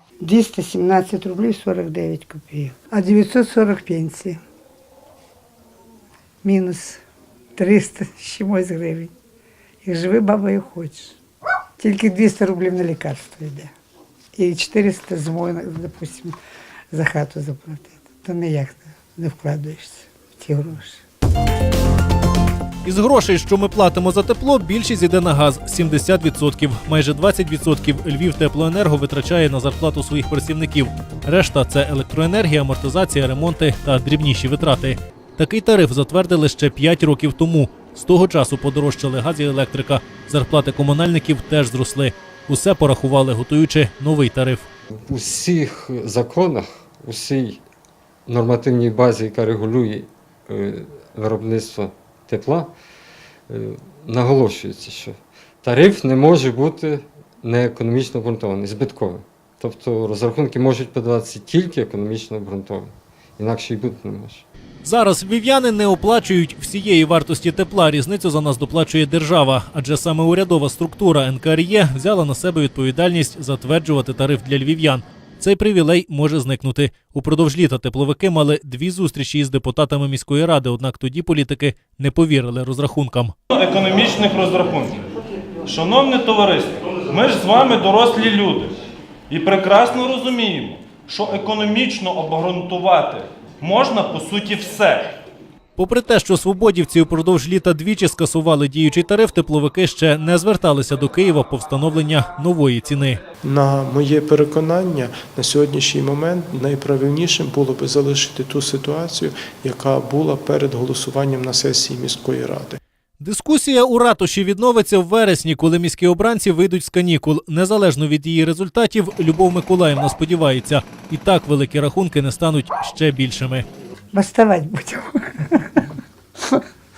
217 рублей 49 копеек. А 940 пенсії. Мінус 300 з чимось гривень. І живи бабою хочеш. Тільки 200 рублів на лікарство йде. І 400 зимою, допустимо, за хату заплатити. То ніяк не вкладаєшся в ті гроші. Із грошей, що ми платимо за тепло, більшість йде на газ 70%. Майже 20% Львів теплоенерго витрачає на зарплату своїх працівників. Решта це електроенергія, амортизація, ремонти та дрібніші витрати. Такий тариф затвердили ще 5 років тому. З того часу подорожчали газ і електрика. Зарплати комунальників теж зросли. Усе порахували, готуючи новий тариф. У всіх законах, у всій нормативній базі, яка регулює е, виробництво тепла, е, наголошується, що тариф не може бути неекономічно обґрунтований, збитковий. Тобто розрахунки можуть подаватися тільки економічно обґрунтовані, інакше і бути не може. Зараз львів'яни не оплачують всієї вартості тепла. Різницю за нас доплачує держава, адже саме урядова структура НКРЄ взяла на себе відповідальність затверджувати тариф для львів'ян. Цей привілей може зникнути. Упродовж літа тепловики мали дві зустрічі із депутатами міської ради, однак тоді політики не повірили розрахункам. економічних розрахунків. Шановне товариство, ми ж з вами дорослі люди і прекрасно розуміємо, що економічно обґрунтувати можна по суті все. Попри те, що свободівці упродовж літа двічі скасували діючий тариф, тепловики ще не зверталися до Києва по встановлення нової ціни. На моє переконання, на сьогоднішній момент найправильнішим було би залишити ту ситуацію, яка була перед голосуванням на сесії міської ради. Дискусія у ратуші відновиться в вересні, коли міські обранці вийдуть з канікул. Незалежно від її результатів, Любов Миколаївна сподівається, і так великі рахунки не стануть ще більшими. Баставати будемо.